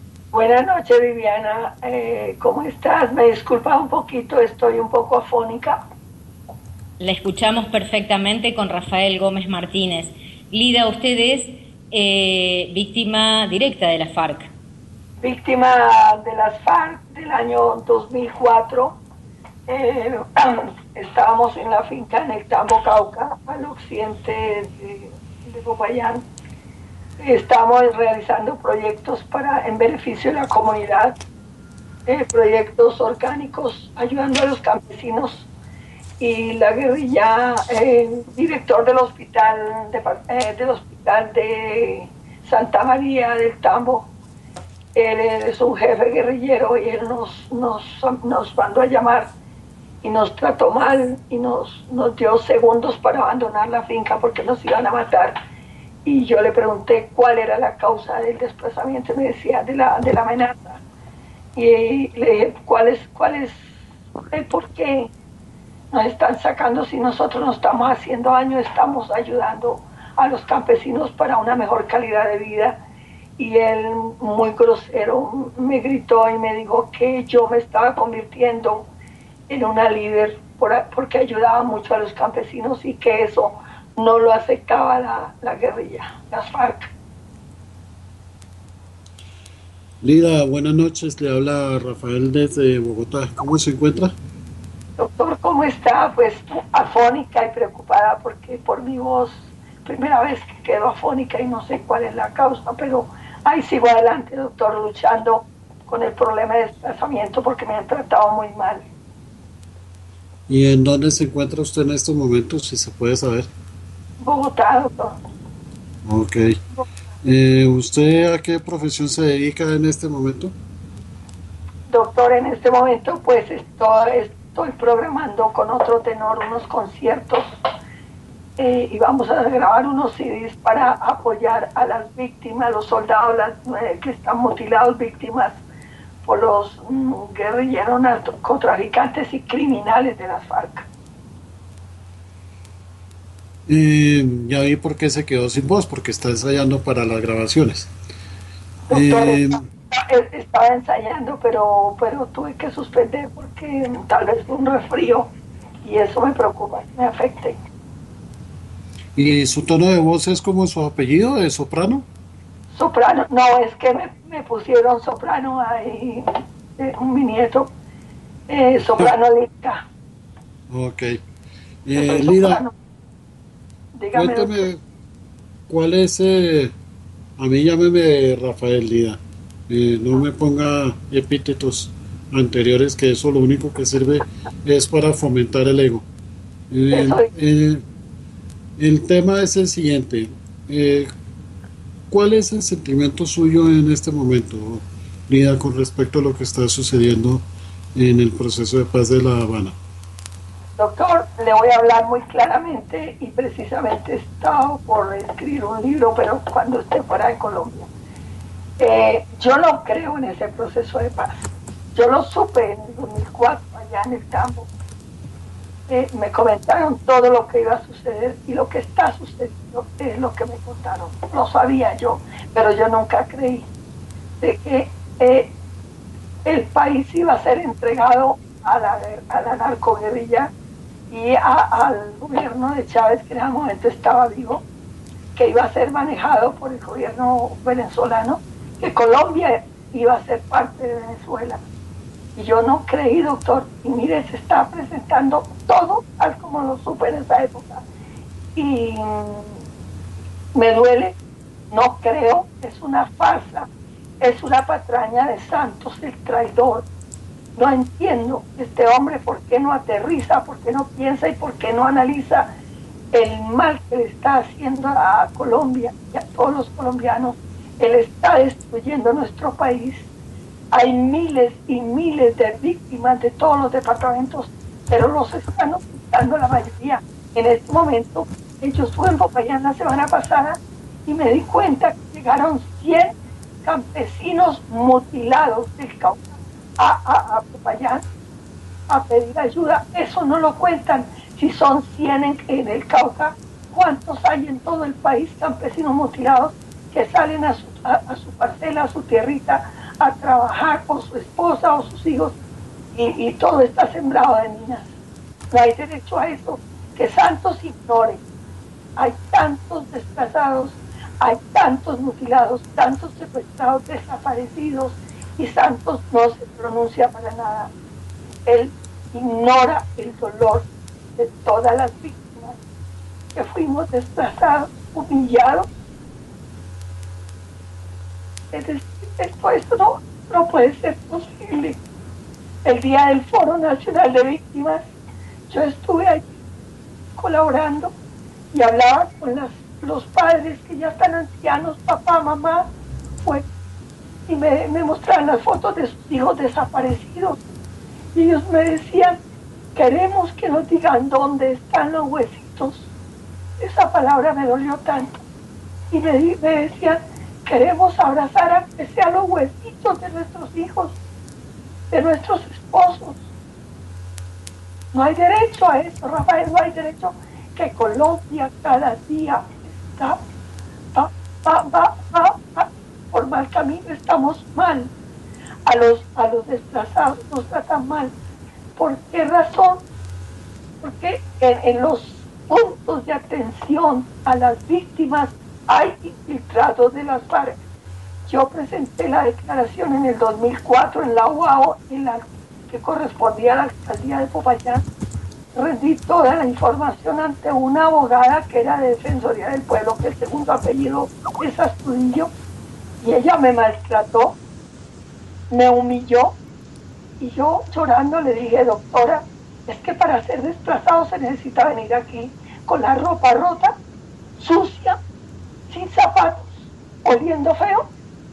Buenas noches, Viviana. Eh, ¿Cómo estás? Me disculpa un poquito, estoy un poco afónica. La escuchamos perfectamente con Rafael Gómez Martínez. Lida, usted es eh, víctima directa de la FARC. Víctima de las FARC del año 2004. Eh, estábamos en la finca en el Tambo Cauca, al occidente de, de Popayán Estamos realizando proyectos para en beneficio de la comunidad, eh, proyectos orgánicos ayudando a los campesinos. Y la guerrilla, eh, director del hospital de, eh, del hospital de Santa María del Tambo, él es un jefe guerrillero y él nos, nos, nos mandó a llamar y nos trató mal y nos, nos dio segundos para abandonar la finca porque nos iban a matar y yo le pregunté cuál era la causa del desplazamiento, me decía de la, de la amenaza. Y le dije, ¿cuál es, cuál es el por qué nos están sacando si nosotros no estamos haciendo daño, estamos ayudando a los campesinos para una mejor calidad de vida? Y él, muy grosero, me gritó y me dijo que yo me estaba convirtiendo en una líder porque ayudaba mucho a los campesinos y que eso no lo aceptaba la, guerrilla, las FARC. Lida, buenas noches, le habla Rafael desde Bogotá. ¿Cómo se encuentra? Doctor, ¿cómo está? Pues afónica y preocupada porque por mi voz, primera vez que quedo afónica y no sé cuál es la causa, pero ahí sigo adelante, doctor, luchando con el problema de desplazamiento porque me han tratado muy mal. ¿Y en dónde se encuentra usted en estos momentos, si se puede saber? Bogotá, doctor. Ok. Eh, ¿Usted a qué profesión se dedica en este momento? Doctor, en este momento pues estoy, estoy programando con otro tenor unos conciertos eh, y vamos a grabar unos CDs para apoyar a las víctimas, los soldados las, eh, que están mutilados, víctimas por los mm, guerrilleros narcotraficantes y criminales de las FARC. Eh, ya vi por qué se quedó sin voz, porque está ensayando para las grabaciones. Eh, estaba ensayando, pero, pero tuve que suspender porque tal vez fue un resfrío y eso me preocupa, me afecte. ¿Y su tono de voz es como su apellido, de soprano? Soprano, no, es que me, pusieron soprano ahí, eh, un mi nieto, eh, soprano lírica. Ok. Eh, Lida, Cuéntame, ¿cuál es? Eh, a mí llámeme Rafael Lida. Eh, no me ponga epítetos anteriores, que eso lo único que sirve es para fomentar el ego. Eh, el tema es el siguiente. ¿Cuál es el sentimiento suyo en este momento, Lida, con respecto a lo que está sucediendo en el proceso de paz de La Habana? Doctor, le voy a hablar muy claramente y precisamente he estado por escribir un libro, pero cuando esté fuera de Colombia. Eh, yo no creo en ese proceso de paz. Yo lo supe en el 2004, allá en el campo. Eh, me comentaron todo lo que iba a suceder y lo que está sucediendo es lo que me contaron. Lo sabía yo, pero yo nunca creí de que eh, el país iba a ser entregado a la, a la narcoguerrilla y al gobierno de Chávez, que en ese momento estaba vivo, que iba a ser manejado por el gobierno venezolano, que Colombia iba a ser parte de Venezuela. Y yo no creí, doctor, y mire, se está presentando todo tal como lo supe en esa época. Y me duele, no creo, es una farsa, es una patraña de Santos, el traidor, no entiendo este hombre por qué no aterriza, por qué no piensa y por qué no analiza el mal que le está haciendo a Colombia y a todos los colombianos. Él está destruyendo nuestro país. Hay miles y miles de víctimas de todos los departamentos, pero los están ocultando la mayoría. En este momento, yo estuve en Popayán la semana pasada y me di cuenta que llegaron 100 campesinos mutilados del Cauca a, a, a pedir ayuda. Eso no lo cuentan. Si son 100 en, el Cauca, ¿cuántos hay en todo el país campesinos mutilados que salen a su, a, su parcela, a su tierrita, a trabajar con su esposa o sus hijos y, y, todo está sembrado de niñas. No hay derecho a eso. Que Santos ignore. Hay tantos desplazados, hay tantos mutilados, tantos secuestrados, desaparecidos y Santos no se pronuncia para nada. Él ignora el dolor de todas las víctimas que fuimos desplazados, humillados. Es decir, esto, no, no puede ser posible. El día del Foro Nacional de Víctimas, yo estuve ahí colaborando y hablaba con los padres que ya están ancianos, papá, mamá, fue, y me, me mostraban las fotos de sus hijos desaparecidos. Y ellos me decían, queremos que nos digan dónde están los huesitos. Esa palabra me dolió tanto. Y me, decían, queremos abrazar a que sean los huesitos de nuestros hijos, de nuestros esposos. No hay derecho a eso, Rafael, no hay derecho que Colombia cada día está, va, va, va por mal camino, estamos mal. A los, a los desplazados nos tratan mal ¿Por qué razón? Porque en, los puntos de atención a las víctimas hay infiltrados de las FARC. Yo presenté la declaración en el 2004 en la UAO, en la que correspondía a la alcaldía de Popayán. Rendí toda la información ante una abogada que era de Defensoría del Pueblo, que el segundo apellido es Astudillo, y ella me maltrató, me humilló y yo llorando le dije, doctora, es que para ser desplazado se necesita venir aquí con la ropa rota, sucia, sin zapatos, oliendo feo.